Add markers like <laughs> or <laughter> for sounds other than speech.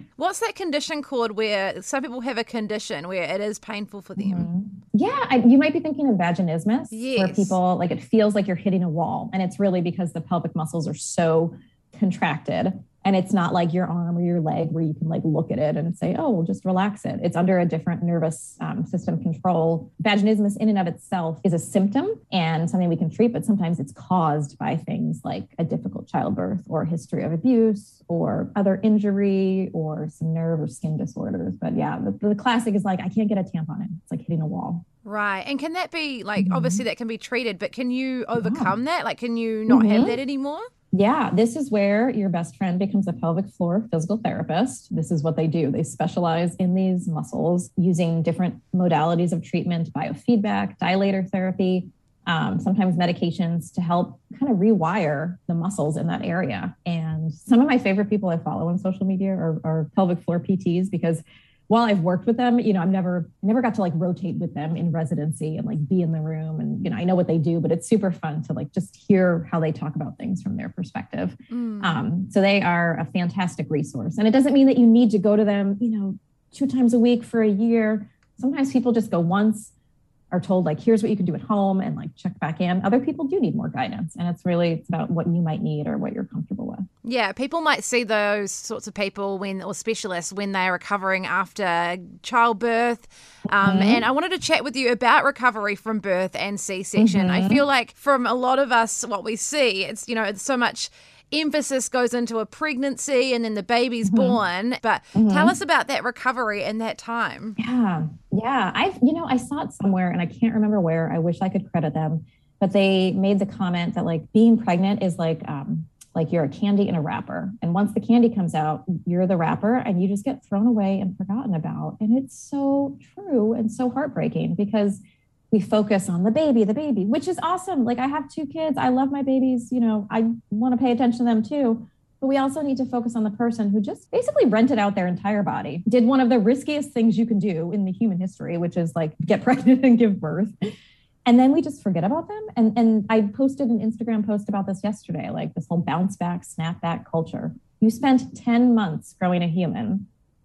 What's that condition called where some people have a condition where it is painful for them? Mm-hmm. Yeah, I, you might be thinking of vaginismus, yes. where people like it feels like you're hitting a wall. And it's really because the pelvic muscles are so contracted and it's not like your arm or your leg where you can like look at it and say oh well just relax it it's under a different nervous um, system control vaginismus in and of itself is a symptom and something we can treat but sometimes it's caused by things like a difficult childbirth or history of abuse or other injury or some nerve or skin disorders but yeah the, the classic is like i can't get a tampon in it's like hitting a wall Right. And can that be like, mm-hmm. obviously, that can be treated, but can you overcome yeah. that? Like, can you not mm-hmm. have that anymore? Yeah, this is where your best friend becomes a pelvic floor physical therapist. This is what they do. They specialize in these muscles using different modalities of treatment, biofeedback, dilator therapy, um, sometimes medications to help kind of rewire the muscles in that area. And some of my favorite people I follow on social media are, are pelvic floor PTs because while I've worked with them, you know, I've never never got to like rotate with them in residency and like be in the room and you know I know what they do, but it's super fun to like just hear how they talk about things from their perspective. Mm. Um, so they are a fantastic resource, and it doesn't mean that you need to go to them, you know, two times a week for a year. Sometimes people just go once are told like here's what you can do at home and like check back in other people do need more guidance and it's really it's about what you might need or what you're comfortable with yeah people might see those sorts of people when or specialists when they're recovering after childbirth um, mm-hmm. and i wanted to chat with you about recovery from birth and c-section mm-hmm. i feel like from a lot of us what we see it's you know it's so much emphasis goes into a pregnancy and then the baby's mm-hmm. born. But mm-hmm. tell us about that recovery and that time. Yeah. Yeah. I've, you know, I saw it somewhere and I can't remember where. I wish I could credit them, but they made the comment that like being pregnant is like, um, like you're a candy in a wrapper. And once the candy comes out, you're the wrapper and you just get thrown away and forgotten about. And it's so true and so heartbreaking because we focus on the baby, the baby, which is awesome. Like I have two kids. I love my babies. You know, I want to pay attention to them too. But we also need to focus on the person who just basically rented out their entire body, did one of the riskiest things you can do in the human history, which is like get <laughs> pregnant and give birth. And then we just forget about them. And, and I posted an Instagram post about this yesterday, like this whole bounce back, snap back culture. You spent 10 months growing a human